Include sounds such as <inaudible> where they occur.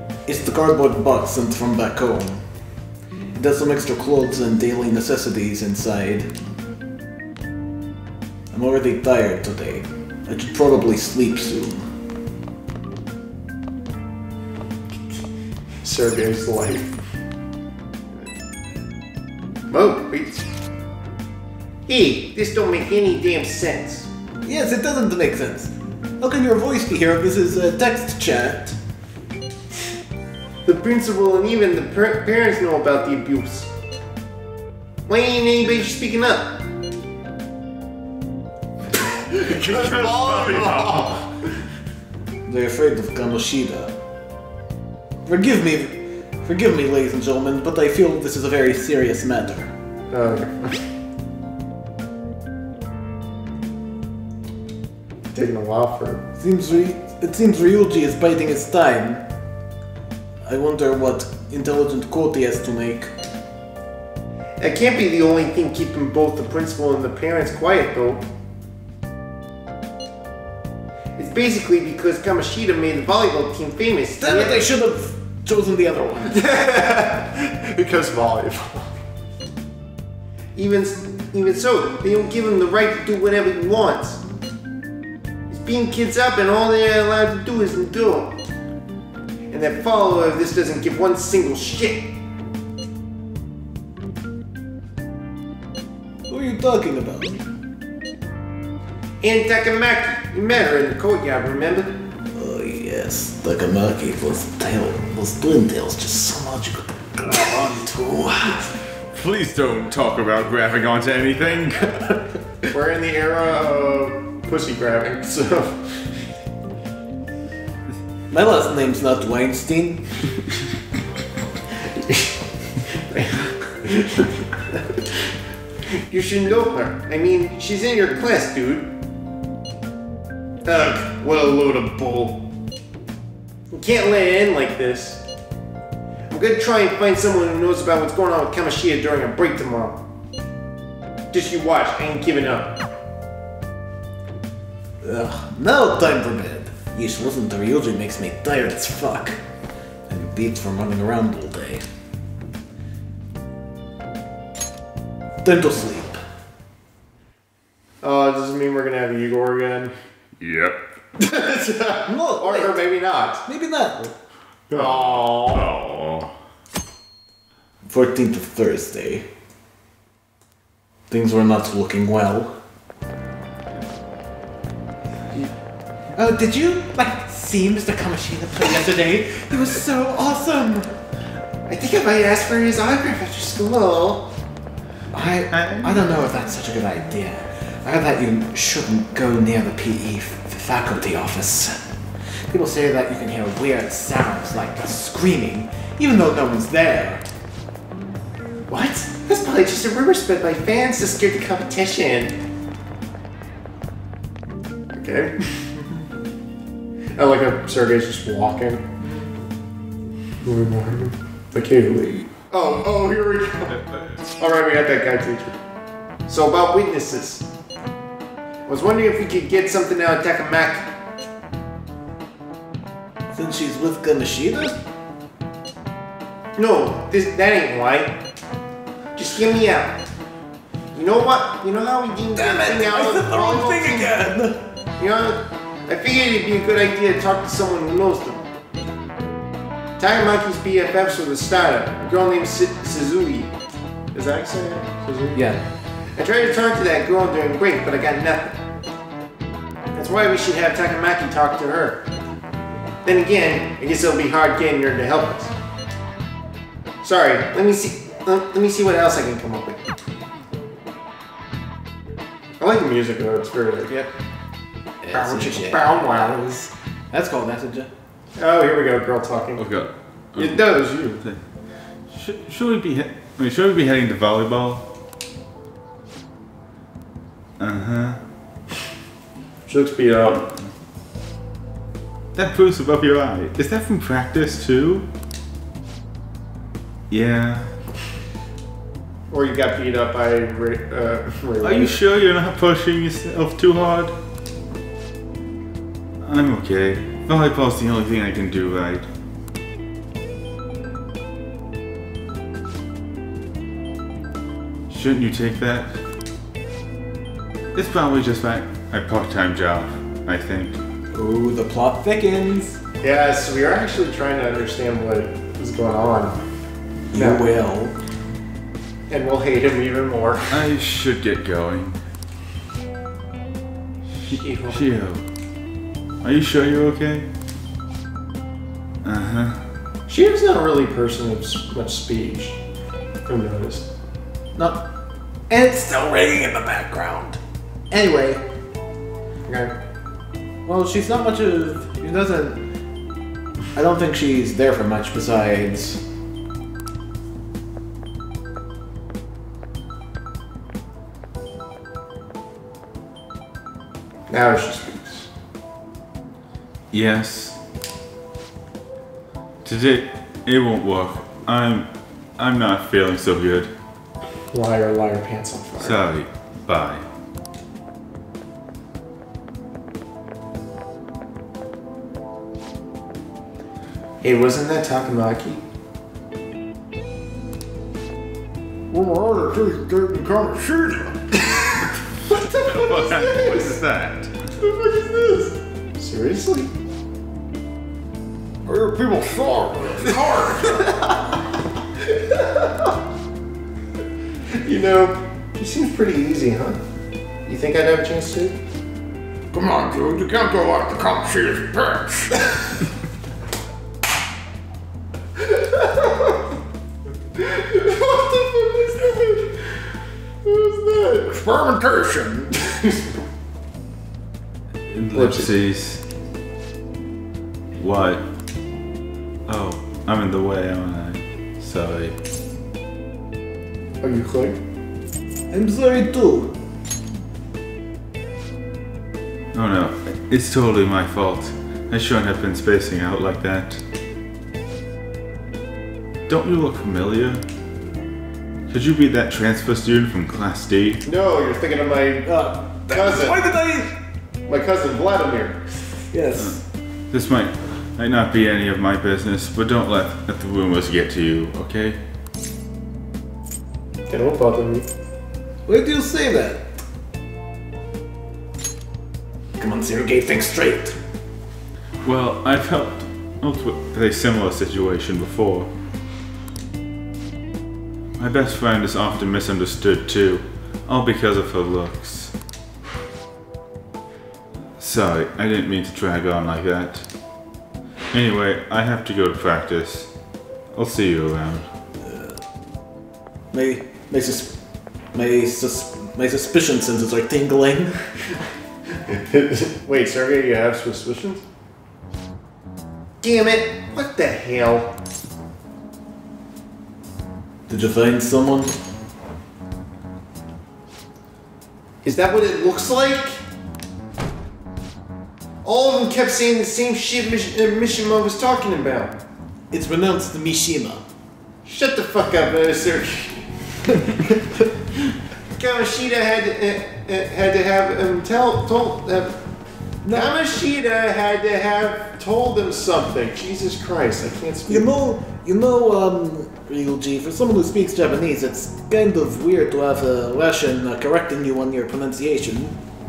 It's the cardboard box sent from back home. It has some extra clothes and daily necessities inside. I'm already tired today. I should probably sleep soon. Sergey's life. Whoa, wait. Hey, this don't make any damn sense. Yes, it doesn't make sense. How can your voice be here if this is a text chat? The principal and even the par- parents know about the abuse. Why ain't anybody speaking up? <laughs> They're afraid of Kamoshida. Forgive me, forgive me, ladies and gentlemen, but I feel this is a very serious matter. Okay. Oh. <laughs> Taking a while for. Seems Ry- it seems Ryuji is biding his time. I wonder what intelligent quote he has to make. That can't be the only thing keeping both the principal and the parents quiet, though. It's basically because Kamoshida made the volleyball team famous. Damn it! I should have chosen the other one. <laughs> because volleyball. Even even so, they don't give him the right to do whatever he wants. He's beating kids up, and all they're allowed to do is endure. And that follower of this doesn't give one single shit. Who are you talking about? And Takamaki, you met her in the courtyard, remember? Oh yes, Takamaki was tail was twin tails just so much you could grab onto. Please don't talk about grabbing onto anything. <laughs> We're in the era of pussy grabbing, <laughs> so. My last name's not Weinstein. You should know her. I mean, she's in your class, dude. Ugh, what a load of bull. You can't let it end like this. I'm gonna try and find someone who knows about what's going on with Kamoshida during a break tomorrow. Just you watch, I ain't giving up. Ugh, no time for bed. Yeesh, listen to Ryuji makes me tired as fuck. And beats from running around all day. Time to sleep. Oh, does this mean we're gonna have Igor again? Yep. <laughs> No, Or, or maybe not. maybe not. Oh. 14th of Thursday. Things were not looking well. Oh, did you like see Mr. Kamashita play yesterday? It was so awesome. I think I might ask for his autograph after school. I I don't know if that's such a good idea. I heard that you shouldn't go near the PE faculty office. People say that you can hear weird sounds like screaming, even though no one's there. What? That's probably just a rumor spread by fans to scare the competition. Okay. <laughs> I like how Sergey's just walking. Good morning. The Kaylee. Oh, oh, here we go. Alright, we got that guy teacher. So about witnesses. I was wondering if we could get something out of Takamaki. Since she's with Kanashida? No, this that ain't why. Just hear me out. You know what? You know how we didn't get anything out of the wrong thing again! You know, I figured it'd be a good idea to talk to someone who knows them. Takamaki's BFFs with a startup, a girl named Si- Suzuki. Is that it? Suzuki? Yeah. I tried to talk to that girl during break, but I got nothing. That's why we should have Takamaki talk to her. Then again, I guess it'll be hard getting her to help us. Sorry, let me see. Let, let me see what else I can come up with. I like the music though; it's very good. Yep. Bow wows. That's called Messenger. Oh, here we go, girl talking. Oh god. It does you. Should, should we be he- wait, should we be heading to volleyball? Uh huh. She looks beat up. That bruise above your eye. Is that from practice too? Yeah. Or you got beat up by Uh, <laughs> Are you sure you're not pushing yourself too hard? I'm okay. Volleyball's the only thing I can do right. Shouldn't you take that? It's probably just my, my part-time job, I think. Ooh, the plot thickens. Yes, we are actually trying to understand what is going on. You No. will. And we'll hate him even more. I should get going. Shiho, are you sure you're okay? Uh-huh. Shiv's not really a person with s- much speech. I've noticed. No. And it's still ringing in the background. Anyway, Okay. well, she's not much of. She doesn't. I don't think she's there for much besides. Now she speaks. Yes. Today, it won't work. I'm, I'm not feeling so good. Liar, liar, pants on fire. Sorry. Bye. Hey, wasn't that Takamaki? <laughs> what is that? What is this? Seriously? I hear People saw <laughs> You know, he seems pretty easy, huh? You think I'd have a chance to? Come on, dude, you can't go like the Kamoshida's bitch. what the fuck was that? What was Experimentation. <laughs> Ellipses. What? Oh, I'm in the way, aren't I? Sorry. Are you clear? I'm sorry too. Oh no, it's totally my fault. I shouldn't have been spacing out like that. don't you look familiar? Could you be that transfer student from Class D? No, you're thinking of my Uh, cousin. why did I? My cousin Vladimir. Yes. This might might not be any of my business, but don't let, let the rumors get to you, okay? Don't bother me. Why do you say that? Come on, Sergey, think straight. Well, I've helped, helped with a similar situation before. My best friend is often misunderstood too, all because of her looks. Sorry, I didn't mean to drag on like that. Anyway, I have to go to practice. I'll see you around. My my sus my sus my suspicion senses are tingling. <laughs> Wait, Sergey, you have suspicions? Damn it! What the hell? Did you find someone? Is that what it looks like? All of them kept saying the same shit Mish- uh, Mishima was talking about. It's pronounced Mishima. Shut the fuck up, uh, Sergey. <laughs> Kamashita had uh, uh, had to have um, tell told uh, Kamashita had to have told them something. Jesus Christ, I can't speak. You know, you know, um, Ryuji, for someone who speaks Japanese, it's kind of weird to have a Russian uh, correcting you on your pronunciation.